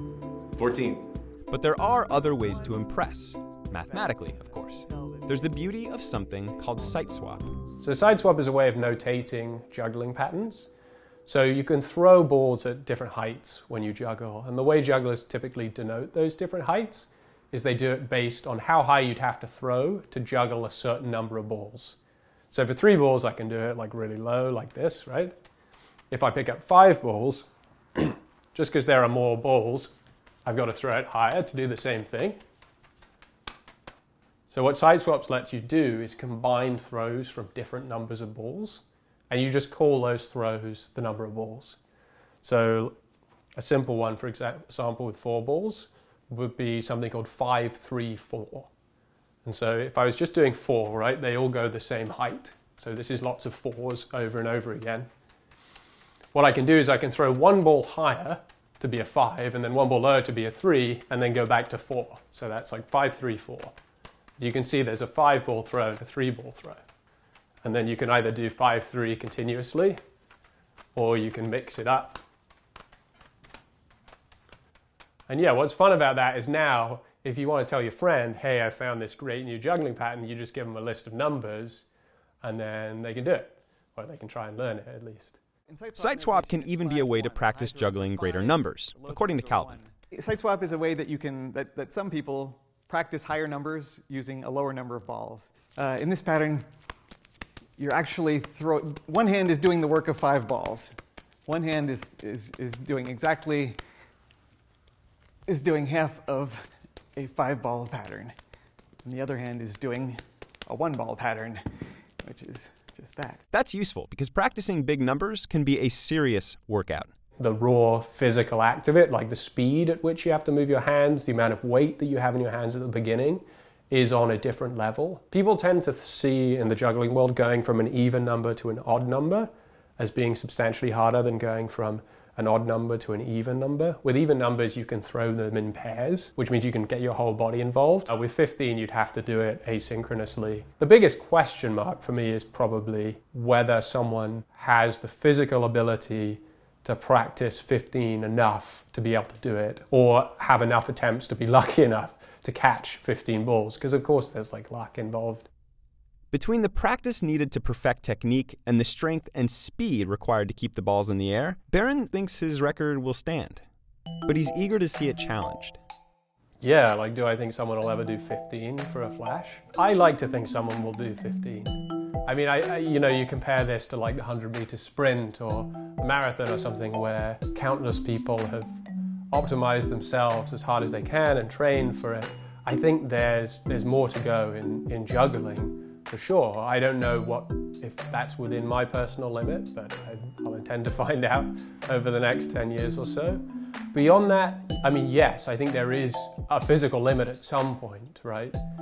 14. But there are other ways to impress. Mathematically, of course. There's the beauty of something called site swap. So site swap is a way of notating juggling patterns. So you can throw balls at different heights when you juggle. And the way jugglers typically denote those different heights is they do it based on how high you'd have to throw to juggle a certain number of balls. So for three balls, I can do it like really low, like this, right? If I pick up five balls, just because there are more balls, I've got to throw it higher to do the same thing. So what site swaps lets you do is combine throws from different numbers of balls, and you just call those throws the number of balls. So a simple one, for example, with four balls would be something called five, three, four. And so if I was just doing four, right, they all go the same height. So this is lots of fours over and over again. What I can do is I can throw one ball higher to be a five, and then one ball lower to be a three, and then go back to four. So that's like five, three, four. You can see there's a five ball throw and a three ball throw. And then you can either do five, three continuously, or you can mix it up. And yeah, what's fun about that is now, if you want to tell your friend, hey, I found this great new juggling pattern, you just give them a list of numbers, and then they can do it. Or they can try and learn it at least. Site swap can even be a way to practice juggling greater numbers, according to Kalvan. Site swap is a way that you can that, that some people practice higher numbers using a lower number of balls. Uh, in this pattern, you're actually throwing, one hand is doing the work of five balls. One hand is, is, is doing exactly is doing half of a five ball pattern. And the other hand is doing a one ball pattern, which is just that. That's useful because practicing big numbers can be a serious workout. the raw physical act of it, like the speed at which you have to move your hands, the amount of weight that you have in your hands at the beginning, is on a different level. People tend to see in the juggling world going from an even number to an odd number as being substantially harder than going from an odd number to an even number. With even numbers, you can throw them in pairs, which means you can get your whole body involved. Uh, with 15, you'd have to do it asynchronously. The biggest question mark for me is probably whether someone has the physical ability to practice 15 enough to be able to do it, or have enough attempts to be lucky enough to catch 15 balls, because of course there's like luck involved. Between the practice needed to perfect technique and the strength and speed required to keep the balls in the air, Barron thinks his record will stand. But he's eager to see it challenged. Yeah, like, do I think someone will ever do 15 for a flash? I like to think someone will do 15. I mean, I, I, you know, you compare this to like the 100 meter sprint or marathon or something where countless people have optimized themselves as hard as they can and trained for it. I think there's there's more to go in, in juggling for sure. I don't know what if that's within my personal limit, but I, I'll intend to find out over the next 10 years or so. Beyond that, I mean, yes, I think there is a physical limit at some point, right?